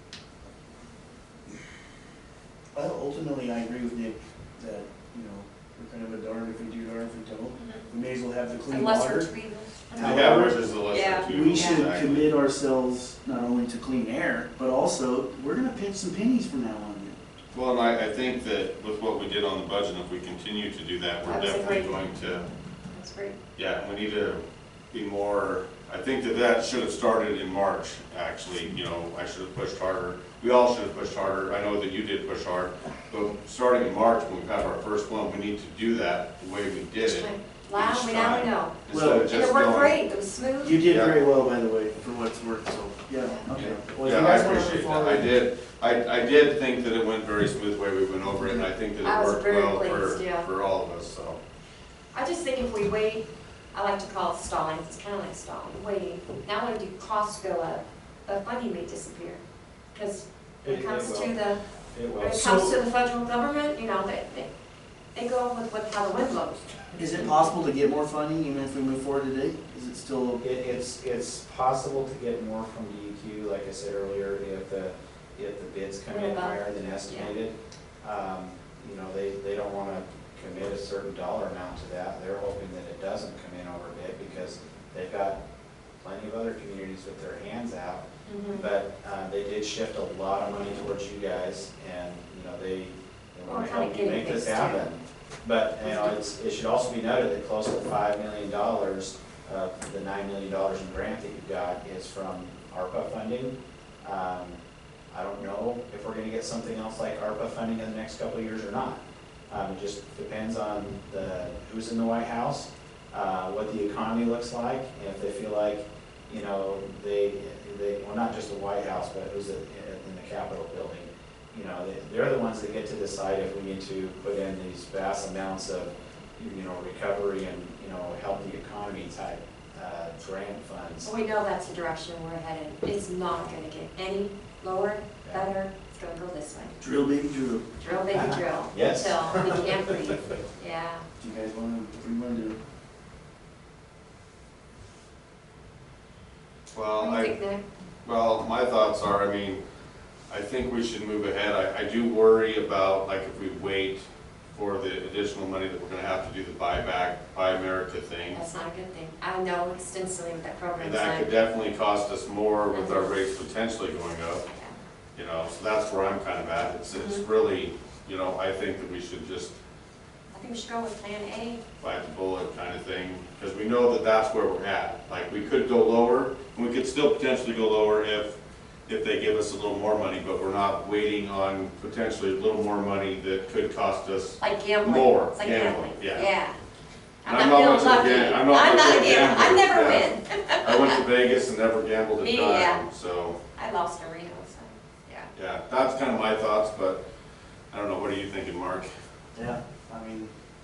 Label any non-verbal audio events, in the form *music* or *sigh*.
Well, ultimately, I agree with Nick that, you know, we're kind of a darn if we do, darn if we don't. We may as well have the clean Unless we're water. treating. Yeah, which is the lesser Yeah. of two. We should exactly. commit ourselves not only to clean air, but also, we're gonna pinch some pennies from now on. Well, and I, I think that with what we did on the budget, if we continue to do that, we're That was a definitely great- going to, That's great. yeah, we need to be more, I think that that should have started in March, actually, you know, I should have pushed harder. We all should have pushed harder, I know that you did push hard, but starting in March, when we've had our first one, we need to do that the way we did it. Wow, we now we know. Instead of And it just worked going, great, it was smooth. You did Yeah. very well, by the way, for what's worth, so, yeah, okay. Well, if you Yeah, I guys wanna move appreciate that. I forward- did, I, I did think that it went very smooth the way we went over it, and I think that I it was worked very well for, pleased, yeah. for all of us, so. I just think if we wait, I like to call it stalling, it's kind of like stalling, waiting. Now when do costs go up, but money may disappear. Because when It- it it comes to will. the, It when was, it comes to the federal government, you know, they, they, they go with what, how the wind blows. Is it possible to get more funding even if we move forward today? Is it still, it, it's, it's possible to get more from DEQ, like I said earlier, if the, if the bids come in higher than estimated. Um, You know, they, they don't wanna commit a certain dollar amount to that, they're hoping that it doesn't come in over bid, because they've got plenty of other communities with their hands out, Mm-hmm. But uh, they did shift a lot of money towards you guys, and, you know, they, they want Well, to kinda help you make getting this things happen. But, you know, it's, it should also be noted that close to five million dollars of the nine million dollars in grant that you got is from ARPA funding. Um, I don't know if we're gonna get something else like ARPA funding in the next couple of years or not. Um, It just depends on the, who's in the White House, uh, what the economy looks like, and if they feel like you know, they, they, well, not just the White House, but who's at- in the Capitol building. You know, they- they're the ones that get to decide if we need to put in these vast amounts of, you know, recovery and, you know, help the economy type, uh, grant funds. We know that's the direction we're headed. It's not gonna get any lower, better, it's gonna go this way. drill baby drill? Drill, baby, *laughs* drill. Yes. Until we can't breathe, yeah. Do you guys wanna, what do you wanna do? Well, What do you I, think, Nick? well, my thoughts are, I mean, I think we should move ahead. I, I do worry about, like, if we wait for the additional money that we're gonna have to do the buyback, buy America thing. That's not a good thing. I know extensively what that And program's that could like. definitely cost us more with our rates potentially going up, Yeah. you know, so that's where I'm kind of at. It's, it's Mm-hmm. really, you know, I think that we should just I think we should go with Plan A. bite the bullet kind of thing, because we know that that's where we're at. Like, we could go lower, and we could still potentially go lower if, if they give us a little more money, but we're not waiting on potentially a little more money that could cost us. Like gambling. More It's like gambling, gambling, yeah. yeah. And I'm not much of a feeling gam- lucky. I'm not I'm much not of a a gambler. I gambler, never win. yeah. I went to Vegas and never gambled a Me, dime, yeah. so, I lost a Reno, so, yeah. yeah, that's kind of my thoughts, but I don't know, what are you thinking, Mark? Yeah, I mean,